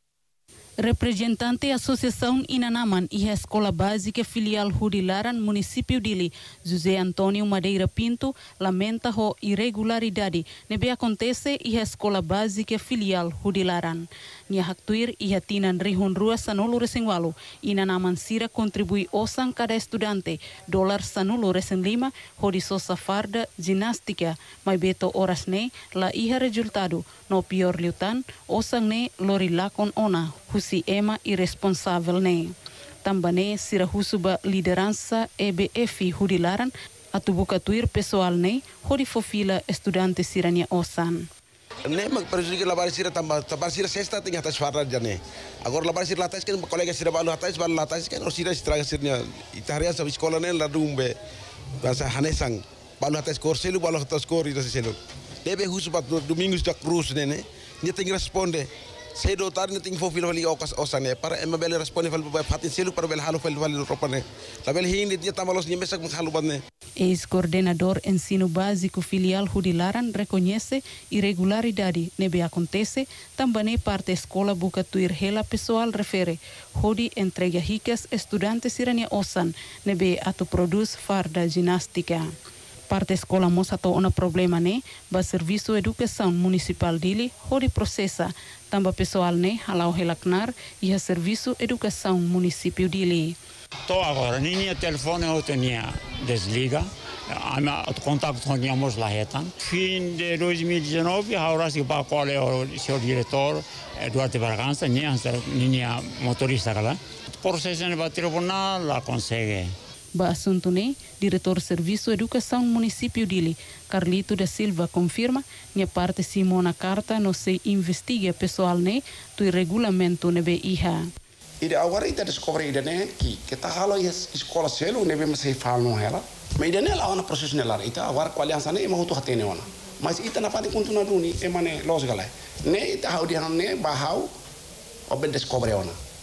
Representante da Associação Inanaman e a Escola Básica Filial Hudilaran, município de José Antônio Madeira Pinto, lamenta a irregularidade. Que acontece e a Escola Básica Filial Hudilaran. Nia haktuir e hatinan rihun rua sanolo resengwalu, Inanaman sira contribui osan cada estudante, dólar sanolo resen lima, hodiso safarda, ginástica, mai beto horas ne, la iha resultado, no pior liutan, osan ne lori lakon si ema irresponsável ne. Tambah ne sirahusu ba liderança EBF hudilaran atau buka tuir pessoal ne hodi fofila estudante sirania osan. Ne mag perjuangan labar sirah tambah tambah sirah sesta tinggal atas farad jane. Agor labar sirah atas kan kolega sirah balu atas balu atas kan orang sirah sirah sirnya itaharia sabi sekolah ne larumbe bahasa hanesang balu atas skor selu balu atas skor itu selu. Lebih khusus pada Domingus Jakrus nene, dia tinggal responde. seeɗo taade ne tingi fof wila wali o sane par ema ɓele respone fal hatin selu par ɓele haalo fel wali ropane la ɓele heeñde ƴettamalos ñimɓe sak haalo ɓatne ex coordenador ensino básico filial Judilaran reconhece irregularidade nebe acontece também parte escola Bucatuir Rela pessoal refere. Jodi entrega ricas estudantes irania osan nebe ato produz farda ginástica. Parte escola moça to ona problema ne ba serviço educação municipal dele hori processa tamba pessoal ne halau helaknar e a serviço educação município dele to agora ninha telefone eu tinha desliga. Ama contato com tínhamos lá retan. Fim de 2019 agora se para qual é o seu diretor Eduardo Bragança ninha ninha motorista kala processo no tribunal la consegue Ba assunto diretor Serviço Educação Município Dili, Carlito da Silva, confirma que parte Simona Carta não se investiga pessoal ne do regulamento nebe iha. Ide agora ida descobre ida ne que que tá halo is escola selo nebe mas se fala no ela. Mas ida ne lá ona processo ne lá ita agora com aliança ne ma hutu hatene ona. Mas ita na parte continua duni e mane los gala. Ne ita hau dia ne bahau obe descobre ona.